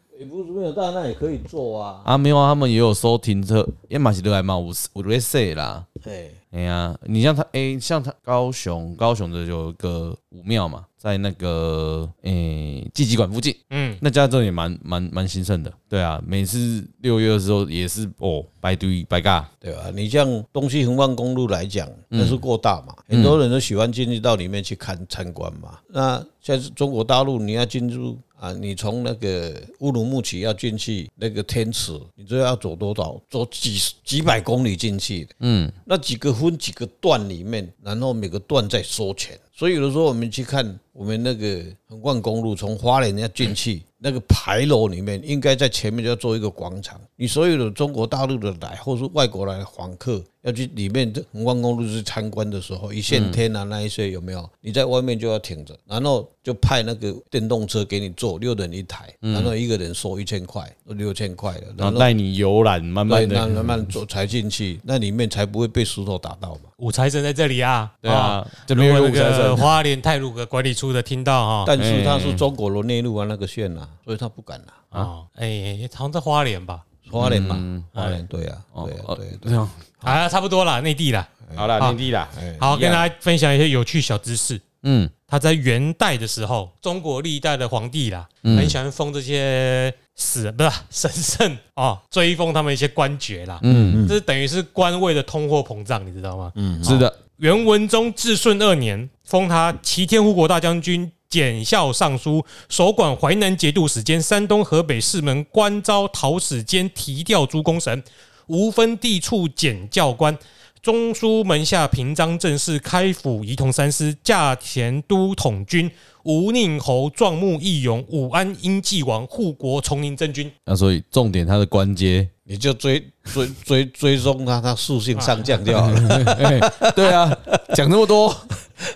也不是没有，但那也可以做啊，啊，没有啊，他们也有收停车，也马是都来嘛，我我都会说啦。哎，哎呀，你像他，哎、像他高雄，高雄的有一个武庙嘛，在那个哎季集馆附近，嗯，那家真的也蛮蛮蛮兴盛的。对啊，每次六月的时候也是哦，白堆白尬，对吧？你像东西横贯公路来讲，那是过大嘛，很多人都喜欢进去到里面去看参观嘛。那像是中国大陆，你要进入啊，你从那个乌鲁木齐要进去那个天池，你这要走多少？走几十几百公里进去。嗯，那几个分几个段里面，然后每个段再收钱。所以有的时候我们去看我们那个横贯公路，从花莲要进去。那个牌楼里面，应该在前面就要做一个广场。你所有的中国大陆的来，或是外国来的访客，要去里面的横贯公路去参观的时候，一线天啊那一些有没有？你在外面就要停着，然后就派那个电动车给你坐，六人一台，然后一个人收一千块，六千块了，然然后后带你游览，慢对，慢那的，慢慢走才进去，那里面才不会被石头打到嘛。五财神在这里啊，对啊，就没如有果武那财个神，花莲泰鲁阁管理处的听到哈，哦但是它是中国的内陆啊那个县呐、啊，所以他不敢呐、啊，哦，哎，好像在花莲吧，花莲嘛，花莲对啊，嗯哦对啊哦对啊。对啊，啊，差不多啦，内地啦。 好啦，内地啦，好，一跟样大家分享一些有趣小知识。嗯，他在元代的时候，中国历代的皇帝啦，嗯很喜欢封这些死不是神圣哦，追封他们一些官爵啦。嗯，这是等于是官位的通货膨胀，你知道吗？嗯是的，元文宗至顺二年，封他齐天护国大将军、检校尚书，守管淮南节度使兼山东、河北四门关招讨使兼提调诸公省，无分地处检校官。中书门下平章政事、开府仪同三司、驾前都统军、吴宁侯、壮木义勇、武安英济王、护国崇宁真军。 那啊所以重点它的关节，你就追追追追踪他，他属性上降就好哎了。对啊，讲那么多，